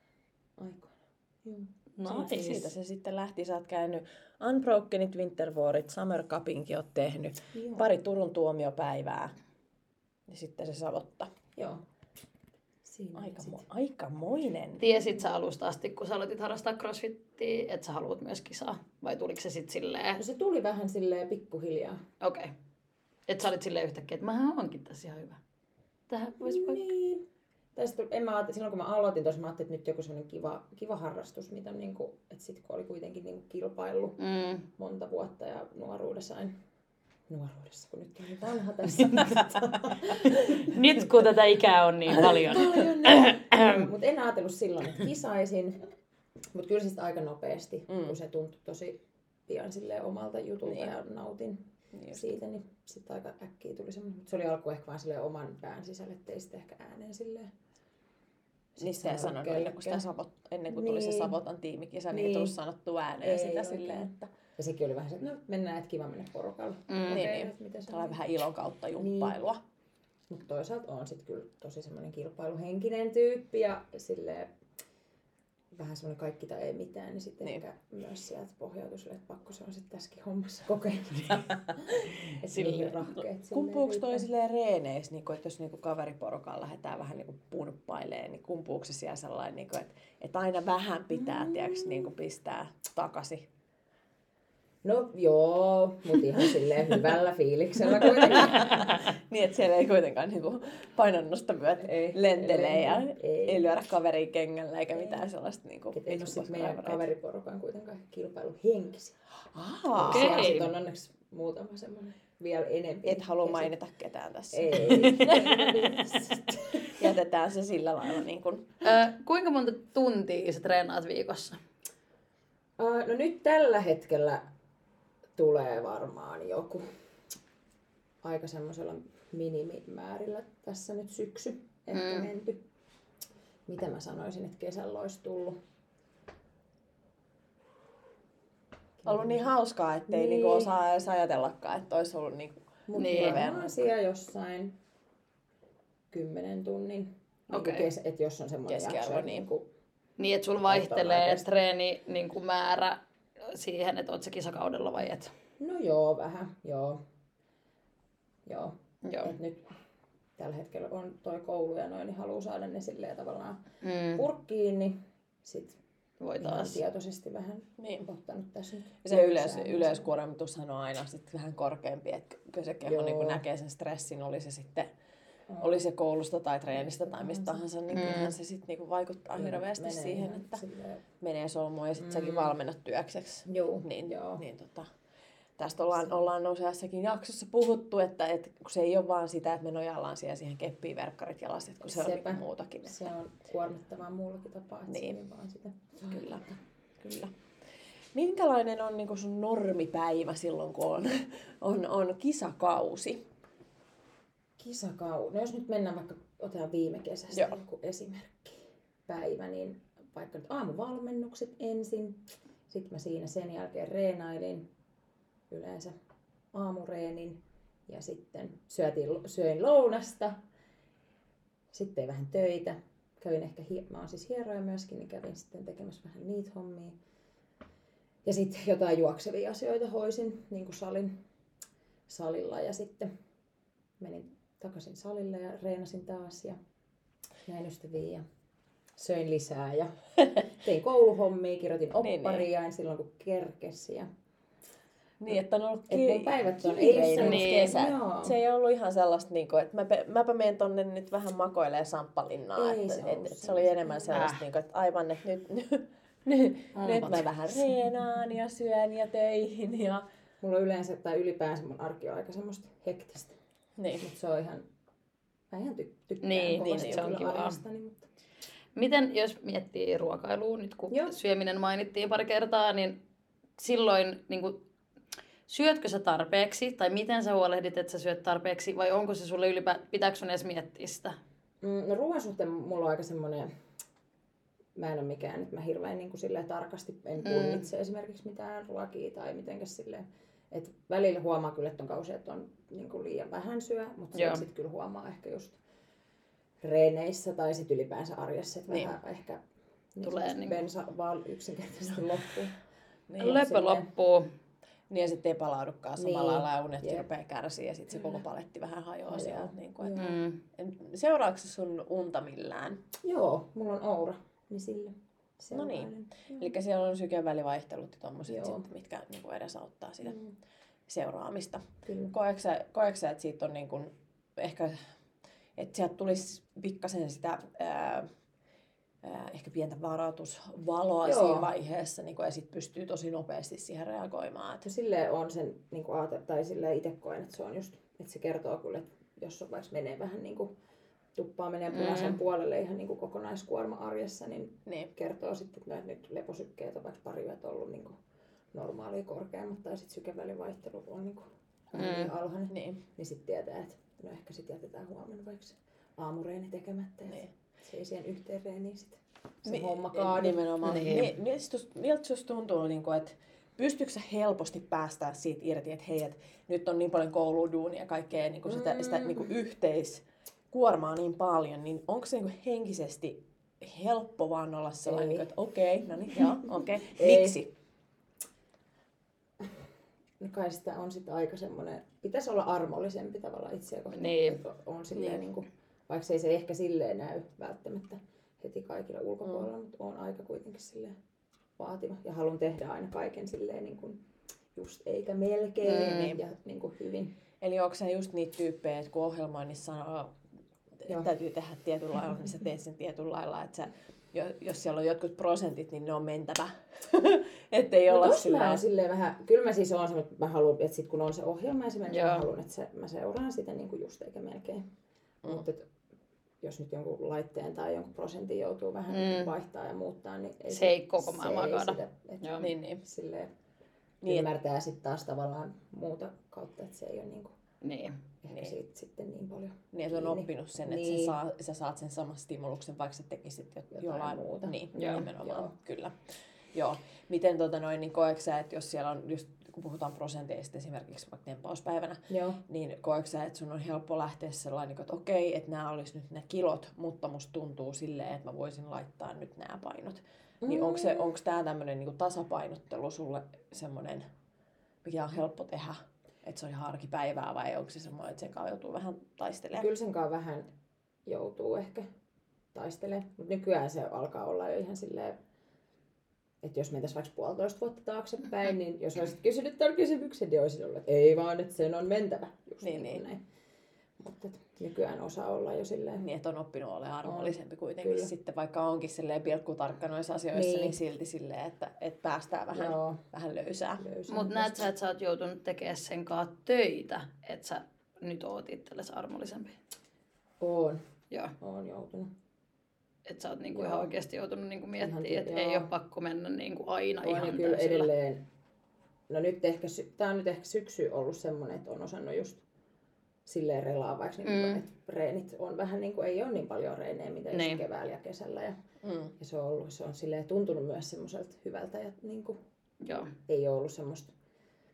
aikoina. Joo. Siitä, siitä Nice. se sitten lähti. Sä oot käynyt Unbrokenit, Wintervorit, Summer Cupinkin oot tehnyt. Joo. Pari Turun tuomiopäivää. Ja sitten se savotta. Joo. Siinä Aika, sit. aikamoinen. Tiesit sä alusta asti, kun sä aloitit harrastaa crossfittiä, että sä haluat myös kisaa? Vai tuliko se sitten silleen? No se tuli vähän silleen pikkuhiljaa. Okei. Okay. Että sä olit silleen yhtäkkiä, että mähän onkin tässä ihan hyvä. Tähän voisi vaikka... Niin. Tai sit, en mä, ajatte- silloin kun mä aloitin tuossa, mä ajattelin, että nyt joku semmoinen kiva, kiva harrastus, mitä niin kuin, että sit kun oli kuitenkin niin kuin kilpailu Mm. monta vuotta ja nuoruudessa aina nuoruudessa, kun nyt on niin vanha tässä. Nyt kun tätä ikää on niin paljon. Mutta en ajatellut silloin, että kisaisin. Mutta kyllä siis aika nopeasti, Mm. mm. kun se tuntui tosi pian silleen omalta jutulta niin. ja nautin Niin just. siitä, niin sitten aika äkkiä tuli semmoinen. Mutta se oli alku ehkä vaan silleen oman pään sisälle, ettei sitä ehkä ääneen silleen. Niin sitä ei sanonut sanonut ennen kuin, sitä kellekään. savot, ennen kuin tuli se Niin. Savotan tiimikisa, niin ei Niin. tullut sanottu ääneen Ei sitä oikein. silleen, että Ja sekin oli vähän se, että no mennään, että kiva mennä porukalla. Mm. Niin, Okei, niin. että mitä se tulee on. vähän ilon kautta jumppailua. Mutta toisaalta on sitten kyllä tosi semmoinen kilpailuhenkinen tyyppi ja silleen vähän semmoinen kaikki tai ei mitään, niin sitten Niin. niin. ehkä myös sieltä pohjautuu sille, että pakko se on sitten tässäkin hommassa kokeilla. Että Silleen. niihin rahkeet silleen Kumpuuko riittää. No, toi silleen reeneissä, niin että jos niin kaveriporukalla lähdetään vähän niin punppailee, niin kumpuuko se siellä sellainen, niin että, että aina vähän pitää mm. tiiäks, niin pistää takaisin? No joo, mutta ihan silleen hyvällä fiiliksellä kuitenkin. niin, että siellä ei kuitenkaan niinku painonnosta myöt Ei, lentelee ja ei. ei lyödä kaveria kengällä eikä Ei. mitään sellaista. Niinku, Et en ole sit meidän vitkuposkaivareita. kaveriporukan kuitenkaan kilpailuhenkisiä. Aa, Okei. Siellä sit on onneksi muutama semmoinen vielä enemmän. Et halua mainita ketään tässä. Ei. Jätetään se sillä lailla. Niin kun... Ö, kuinka monta tuntia sä treenaat viikossa? Ää, no nyt tällä hetkellä tulee varmaan joku aika semmoisella minimimäärillä tässä nyt syksy ehkä Mm. mm. menty. Mitä mä sanoisin, että kesällä olisi tullut? ollut niin hauskaa, ettei Niin. niin. niinku osaa edes ajatellakaan, että olisi ollut niinku Mutta Niin. niin. varmaan siellä jossain 10 tunnin. Okei. Okay. Kes, et jos on semmoinen Keskiarvo, jakso, että niin. niinku, Niin, että sulla Ei vaihtelee todennäköisesti. treeni niin kuin määrä siihen, että oot sä kisakaudella vai et. no joo, vähän, joo. Joo, Joo. et nyt tällä hetkellä on toi koulu ja noin, niin haluaa saada ne silleen tavallaan Mm, purkkiin, niin sit voi ihan taas. tietoisesti vähän niin. ottanut tässä nyt. Ja se yleis, säännöksen. yleiskuormitushan on aina sit vähän korkeampi, että kyllä se keho Joo. niin näkee sen stressin, oli se sitten oli se koulusta tai treenistä tai mistä tahansa, niin Mm. kyllähän se sitten niinku vaikuttaa Kyllä, hirveästi menee siihen, ihan että silleen- menee solmuun ja sitten säkin Mm. valmennat työkseksi. Juu, Niin, joo. niin tota, tästä ollaan, ollaan useassakin jaksossa puhuttu, että et, kun se ei ole vaan sitä, että me nojallaan siihen, siihen keppiin verkkarit ja lasit, kun se on Sepä. niinku muutakin. Se on kuormittavaa muullakin tapaa, että Niin. niin. se ei vaan sitä. Kyllä, tota. kyllä. Minkälainen on niin sun normipäivä silloin, kun on, on, on kisakausi? Kisakau. No jos nyt mennään vaikka, otetaan viime kesästä Joo. joku esimerkki päivä, niin vaikka nyt aamuvalmennukset ensin, sitten mä siinä sen jälkeen reenailin yleensä aamureenin ja sitten syötin, syöin lounasta, sitten vähän töitä, kävin ehkä, hie- mä oon siis hieroja myöskin, niin kävin sitten tekemässä vähän niitä hommia. Ja sitten jotain juoksevia asioita hoisin, niin kuin salin, salilla ja sitten menin takaisin salille ja reenasin taas ja näin ystäviä ja söin lisää ja tein kouluhommia, kirjoitin niin. opparia niin. silloin kun kerkesi. Ja... Niin, että on ollut Et mun päivät on kiireinen ei niin. kesä. Joo. Se ei ollut ihan sellaista, niin kuin, että mä, mäpä menen tonne nyt vähän makoilee samppalinnaa. Ei että, se se, ollut et, et, se oli enemmän sellaista, Äh. niin kuin, että aivan, että nyt, nyt, nyt, nyt mä vähän reenaan ja syön ja töihin. Ja, Mulla on yleensä tai ylipäänsä mun arki on aika semmoista hektistä, niin. mutta se on ihan, mä ihan tyk- tykkään Niin, kovasti niin, se on kyllä kivaa. arjestani, mutta Miten, jos miettii ruokailua, nyt kun Joo. Joo. syöminen mainittiin pari kertaa, niin silloin niin kuin, syötkö sä tarpeeksi, tai miten sä huolehdit, että sä syöt tarpeeksi, vai onko se sulle ylipä, pitääkö sun edes miettiä sitä? Mm, No ruoan suhteen mulla on aika semmoinen, mä en ole mikään, että mä hirveän niin kuin silleen tarkasti en punnitse mm. esimerkiksi mitään ruokia tai mitenkäs silleen. Et välillä huomaa kyllä, että on kausia, että on niin kuin liian vähän syö, mutta Joo. sen sitten kyllä huomaa ehkä just reeneissä tai sitten ylipäänsä arjessa, että Niin. niin. vähän ehkä Tulee niin niinku- No. niin. bensa vaan yksinkertaisesti loppuu. Niin, Löpö silleen. loppuu. niin ja sitten ei palaudukaan samalla Niin. niin. lailla, unet Jep. yep. rupeaa kärsiä ja sitten se koko paletti vähän hajoaa Hajoaa. sieltä. Niin kuin, Joo. Mm. En- Seuraatko sä sun unta millään? Joo, mulla on Oura, niin sillä. No niin. sellainen. Joo. Eli siellä on syken välivaihtelut ja tommoset, Joo. sit, mitkä niin kuin edesauttaa sitä Mm, seuraamista. Kyllä. Koetko sä, koetko sä, että siitä on niin kuin, ehkä, että sieltä tulisi pikkasen sitä ää, ää, ehkä pientä varoitusvaloa Joo. siinä vaiheessa niin kuin, ja sitten pystyy tosi nopeasti siihen reagoimaan. Se Että, silleen on sen, niin kuin aate, tai silleen itse koen, että se on just, että se kertoo kyllä, että jos on vaikka menee vähän niin kuin tuppaa menee punaisen Mm. mm. puolelle ihan niin kuin kokonaiskuorma arjessa, niin niin. kertoo sitten, että no, että nyt leposykkeet on vaikka pari yöt ollut niin kuin normaalia korkeammat tai sitten sykevälin vaihtelu on niin kuin Mm. mm. alhainen, niin, Niin, niin sitten tietää, että no ehkä sitten jätetään huomenna vaikka se aamureeni tekemättä. Ja niin. Se ei siihen yhteen reeniin sitten se Ni- homma kaadu. Nimenomaan. Niin. Niin. Miltä sus- miltä susta tuntuu, niin kuin, että pystyykö sä helposti päästää siitä irti, että hei, et nyt on niin paljon kouluduunia ja kaikkea niin kuin sitä, mm. sitä Mm. niin kuin yhteiskuormaa niin paljon, niin onko se niin kuin henkisesti helppo vaan olla sellainen, Ei. niin kuin, että okei, no niin, joo, okei. Ei. Miksi? No kai sitä on sitten aika semmoinen, pitäisi olla armollisempi tavalla itseä kohtaan. Niin. Että On silleen Niin. niin. kuin, vaikka se ei se ehkä silleen näy välttämättä heti kaikilla ulkopuolella, mm. mutta on aika kuitenkin silleen vaativa. Ja haluan tehdä aina kaiken silleen niin kuin just niinku, eikä melkein Mm. mm. ja niin kuin hyvin. Eli onko se just niitä tyyppejä, että kun ohjelmoinnissa sanoo, että Joo. täytyy tehdä tietyllä lailla, niin sä teet sen tietyllä lailla, että sä, jo- jos siellä on jotkut prosentit, niin ne on mentävä. että ei No olla tossa mä sillä oon silleen vähän, kyllä mä siis oon se, että mä haluan, että sit kun on se ohjelma esimerkiksi, niin mä Joo. haluan, että se, mä seuraan sitä niin kuin just eikä melkein. Mm. Mm. Mutta jos nyt jonkun laitteen tai jonkun prosentin joutuu vähän Mm. mm. vaihtaa ja muuttaa, niin ei Se ei koko maailmaa ei kaada. sitä, et Joo. Niin, niin. Silleen Niin, niin, et- ymmärtää sitten taas tavallaan muuta kautta, että se ei ole niin kuin, Niin. ehkä Niin. niin. siitä sitten niin paljon. Niin, että on Niin. oppinut sen, että sä, Niin. saa, sä saat sen saman stimuluksen, vaikka sä tekisit jo, Jotain jollain muuta. Niin, Joo. nimenomaan, Joo. kyllä. Joo. Miten tota noin, niin koetko sä, että jos siellä on, just, kun puhutaan prosenteista esimerkiksi vaikka tempauspäivänä, Joo. niin koetko sä, että sun on helppo lähteä sellainen, niin että okei, että nämä olisi nyt ne kilot, mutta musta tuntuu silleen, että mä voisin laittaa nyt nämä painot. Niin onko, Mm. se, onko tämä tämmöinen niin tasapainottelu sulle semmoinen, mikä on helppo tehdä? Että se on ihan arkipäivää vai onko se semmoinen, että sen kanssa joutuu vähän taistelemaan? Kyllä sen kanssa vähän joutuu ehkä taistelemaan, mutta nykyään se alkaa olla jo ihan silleen, että jos mentäisiin vaikka puolitoista vuotta taaksepäin, niin jos olisit kysynyt tämän kysymyksen, niin olisin ollut, että ei vaan, että sen on mentävä. Just Niin, niin, niin. niin. Näin. Mutta et nykyään osaa olla jo silleen. Niin, että on oppinut olemaan armollisempi kuitenkin kyllä. sitten, vaikka onkin silleen pilkkutarkka noissa asioissa, niin, Niin. niin silti silleen, että, että päästään vähän, Joo, vähän löysää. löysää Mutta näet tästä. sä, että sä oot joutunut tekemään sen kanssa töitä, että sä nyt oot itsellesi armollisempi. Oon, Joo. oon joutunut. Että sä oot niinku Joo. ihan oikeasti joutunut niinku miettimään, Ihan että ty- ei joo. ole pakko mennä niinku aina on ja ihan kyllä täysillä. edelleen. No nyt ehkä, tämä on nyt ehkä syksy ollut semmoinen, että on osannut just silleen relaa, vaikka niin Mm. mm. että reenit on vähän niin kuin, ei ole niin paljon reenejä, mitä Niin. niin. keväällä ja kesällä. Ja, Mm. ja se on ollut, se on silleen tuntunut myös semmoiselta hyvältä ja niin kuin, Joo. ei ole ollut semmoista